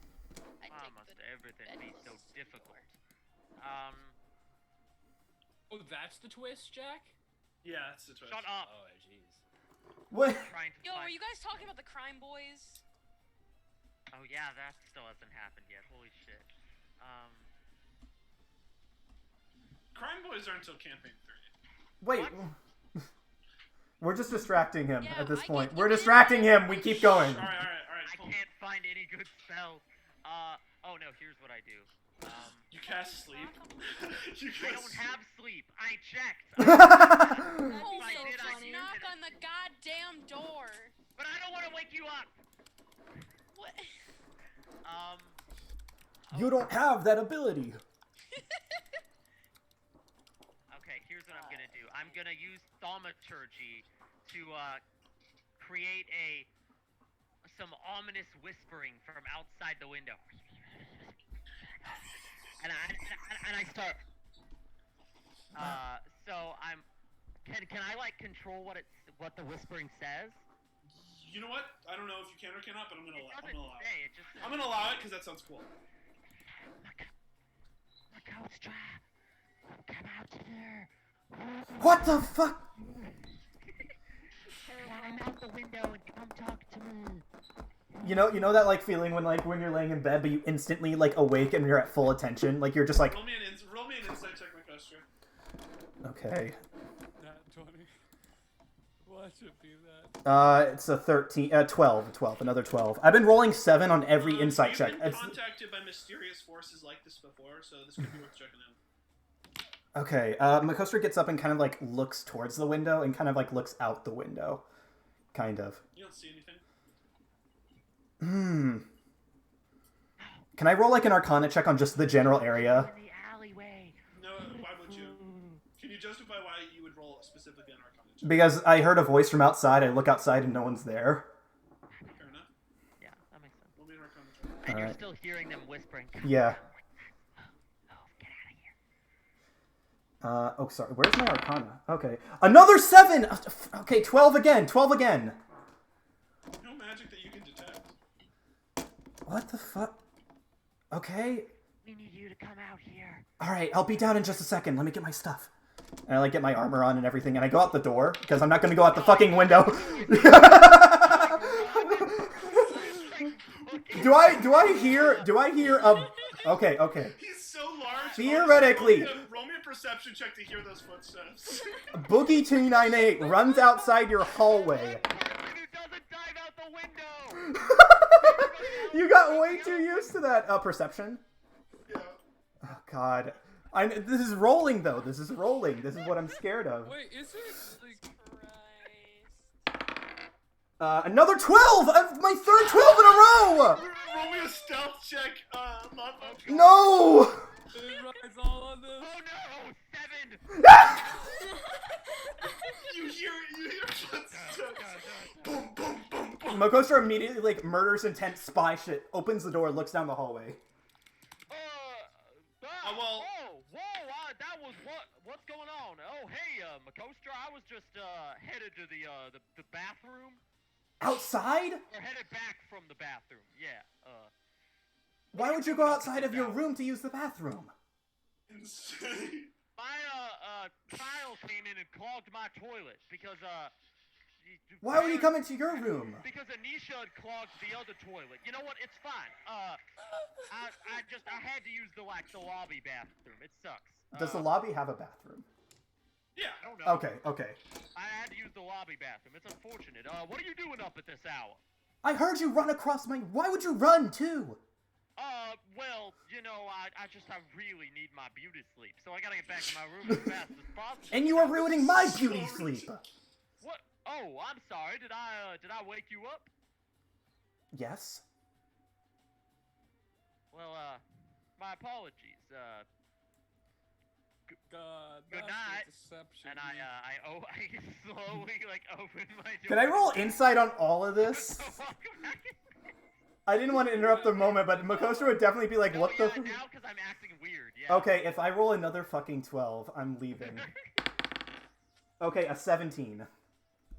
Why take must the everything bed be so closest to the difficult? door. Um, Oh, that's the twist, Jack? Yeah, that's the twist. shut Oh, up. jeez. What? Trying to Yo, find- were you guys talking about the crime boys? Oh yeah, that still hasn't happened yet. Holy shit. Um, Crime Boys aren't till campaign three. Wait. We're just distracting him Yeah, at this I point. get- We're distracting him. We keep going. All right, all right, all right. I Cool. can't find any good spells. Uh, oh no, here's what I do. Um, You cast sleep. you cast I don't have sleep. I checked. That'd Oh, be I so did, I funny. did. Knock on the goddamn door. but I don't want to wake you up. What? Um, you don't have that ability. okay, here's what I'm gonna do. I'm gonna use thaumaturgy to uh, create a some ominous whispering from outside the window. And I and I, and I start. Uh, so I'm. Can can I like control what it's what the whispering says? You know what? I don't know if you can or cannot, but I'm gonna It allow. I'm doesn't gonna allow. say. It. It just says, I'm gonna allow it because that sounds cool. Look, look how it's dry. Come out here. What the fuck? Climb out the window and come talk to me. You know, you know that like feeling when like when you're laying in bed, but you instantly like awake and you're at full attention. Like you're just like, Roll me an ins- roll me an insight check, my customer. okay. That 20. Why should be that? Uh, it's a thirteen, uh, twelve, twelve, another twelve. I've been rolling seven on every Um, insight you've check. Been It's- contacted by mysterious forces like this before, so this could be worth checking out. Okay, uh, Makostra gets up and kind of like looks towards the window and kind of like looks out the window. Kind of. You don't see anything. Hmm. Can I roll like an arcana check on just the general area? In the alleyway. No, why would you? Can you justify why you would roll specifically on Arcana check? Because I heard a voice from outside, I look outside and no one's there. Fair enough. Yeah, that makes sense. Roll me an Arcana check. And you're Alright. still hearing them whispering. Yeah. Oh, oh, get out of here. Uh, oh, sorry. Where's my arcana? Okay. Another seven! Uh, f- Okay, 12 again, 12 again. No magic that you can detect. What the fuck? Okay. We need you to come out here. Alright, I'll be down in just a second. Let me get my stuff. And I like get my armor on and everything, and I go out the door, because I'm not gonna go out the fucking window. do I do I hear do I hear a Okay, okay. He's so large. Theoretically. Roll me, a, roll me a perception check to hear those footsteps. Boogie two nine eight runs outside your hallway. Person who doesn't dive out the window. you got way too used to that uh, perception. yeah. Oh God, I this is rolling though. This is rolling. This is what I'm scared of. Wait, is it like. Christ. Uh, another twelve. Uh, my third twelve in a row. Roll me a stealth check, uh, Mamba. No. It rides all on this. Oh no, seven. Uh, You hear, you hear footsteps. boom, boom, boom, boom. Makostra immediately like murders intent spy shit. Opens the door, looks down the hallway. Uh, uh, Uh, well- whoa, whoa, uh, that was what? What's going on? Oh, hey, uh, Makostra, I was just uh headed to the uh the, the bathroom, Outside? or headed back from the bathroom. Yeah. Uh, Why would you go outside of your room to use the bathroom? Insane. my uh uh tile came in and clogged my toilet because uh. y- y- Why would he Baron- come into your room? Because Anisha had clogged the other toilet. You know what? It's fine. Uh, I I just I had to use the like the lobby bathroom. It sucks. Does the Uh, lobby have a bathroom? Yeah. I don't know. Okay, okay. I had to use the lobby bathroom. It's unfortunate. Uh, what are you doing up at this hour? I heard you run across my. Why would you run too? Uh, well, you know, I, I just, I really need my beauty sleep, so I gotta get back to my room as fast as possible. And you are ruining my beauty sleep. What? Oh, I'm sorry. Did I, uh, did I wake you up? Yes. Well, uh, my apologies. Uh, God. Good that's a night. Deception. and I, uh, I, oh, I slowly, like, open my door. Can I roll insight on all of this? Walk back in. I didn't want to interrupt the moment, but Makostra would definitely be like, No, "What the?" yeah, now because I'm acting weird, yeah. Okay, if I roll another fucking twelve, I'm leaving. Okay, a seventeen.